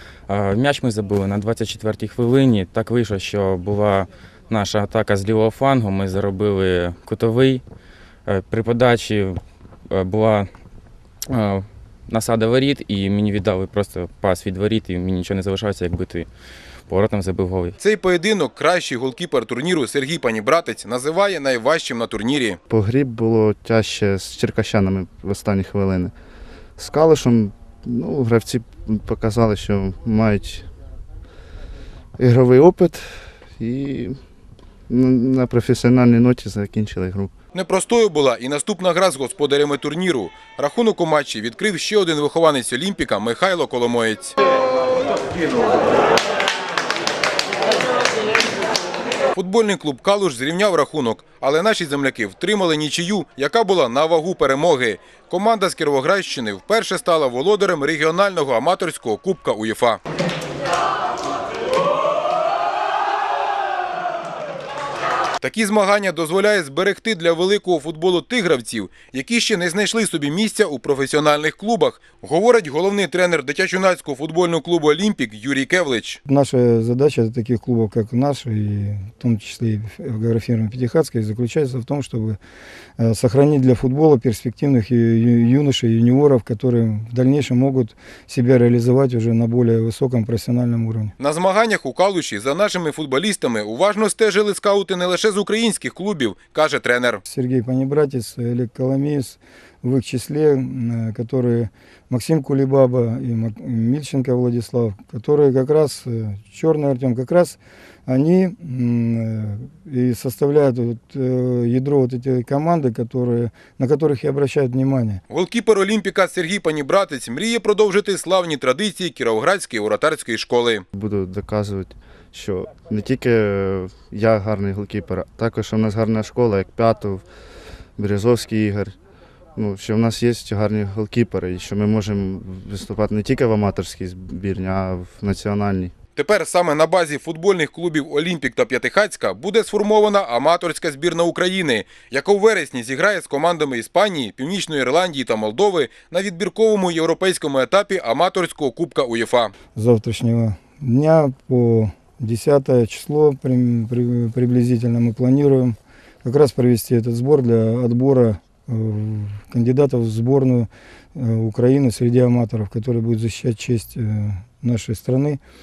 М'яч ми забили на 24-й хвилині. Так вийшло, що була наша атака з лівого флангу. Ми заробили кутовий. Е, При подачі е, була е, насада воріт, і мені віддали просто пас від воріт, і мені нічого не залишалося, як бити поворотом забив голи. Цей поєдинок кращий голкіпер турніру Сергій Панібратець називає найважчим на турнірі. По грі було тяжче з черкащанами в останні хвилини. З Калишем ну, гравці показали, що мають ігровий опит і на професіональній ноті закінчили гру. Непростою була і наступна гра з господарями турніру. Рахунок у матчі відкрив ще один вихованець Олімпіка Михайло Коломоєць. Футбольний клуб Калуш зрівняв рахунок, але наші земляки втримали нічию, яка була на вагу перемоги. Команда з Кіровоградщини вперше стала володарем регіонального аматорського кубка УЄФА. Такі змагання дозволяють зберегти для великого футболу тигравців, які ще не знайшли собі місця у професіональних клубах, говорить головний тренер дитячо-юнацького футбольного клубу Олімпік Юрій Кевлич. Наша задача таких клубів, як наш, і в тому числі фірми П'ятихатська, заключається в тому, щоб зберегти для футболу перспективних юношей, юніорів, які в дальнейшем можуть себе реалізувати вже на більш високому професіональному рівні. На змаганнях у Калуші за нашими футболістами уважно стежили скаути не лише з українських клубів, каже тренер. Сергей Панібратіс, Олег Коломеец, в их числе, э, которые Максим Кулибаба и Мильченко Владислав, которые как раз, э, Черный Артем, как раз они э, и составляют вот, ядро вот этой команды, которые, на которых я обращаю внимание. Голкіпер Олімпіка Сергій Панібратець мріє продовжити славні традиції Кіровоградської уратарської школи. Буду доказувати, що не тільки е, я гарний голкіпер, а також у нас гарна школа, як П'ятов, Березовський Ігор ну, що в нас є гарні голкіпери, і що ми можемо виступати не тільки в аматорській збірні, а в національній. Тепер саме на базі футбольних клубів Олімпік та П'ятихацька буде сформована аматорська збірна України, яка у вересні зіграє з командами Іспанії, Північної Ірландії та Молдови на відбірковому європейському етапі аматорського кубка УЄФА. Завтрашнього дня по 10 число приблизительно ми плануємо якраз провести цей збір для відбору Э, кандидатов в сборную э, Украины среди аматоров, который будет защищать честь э, нашей страны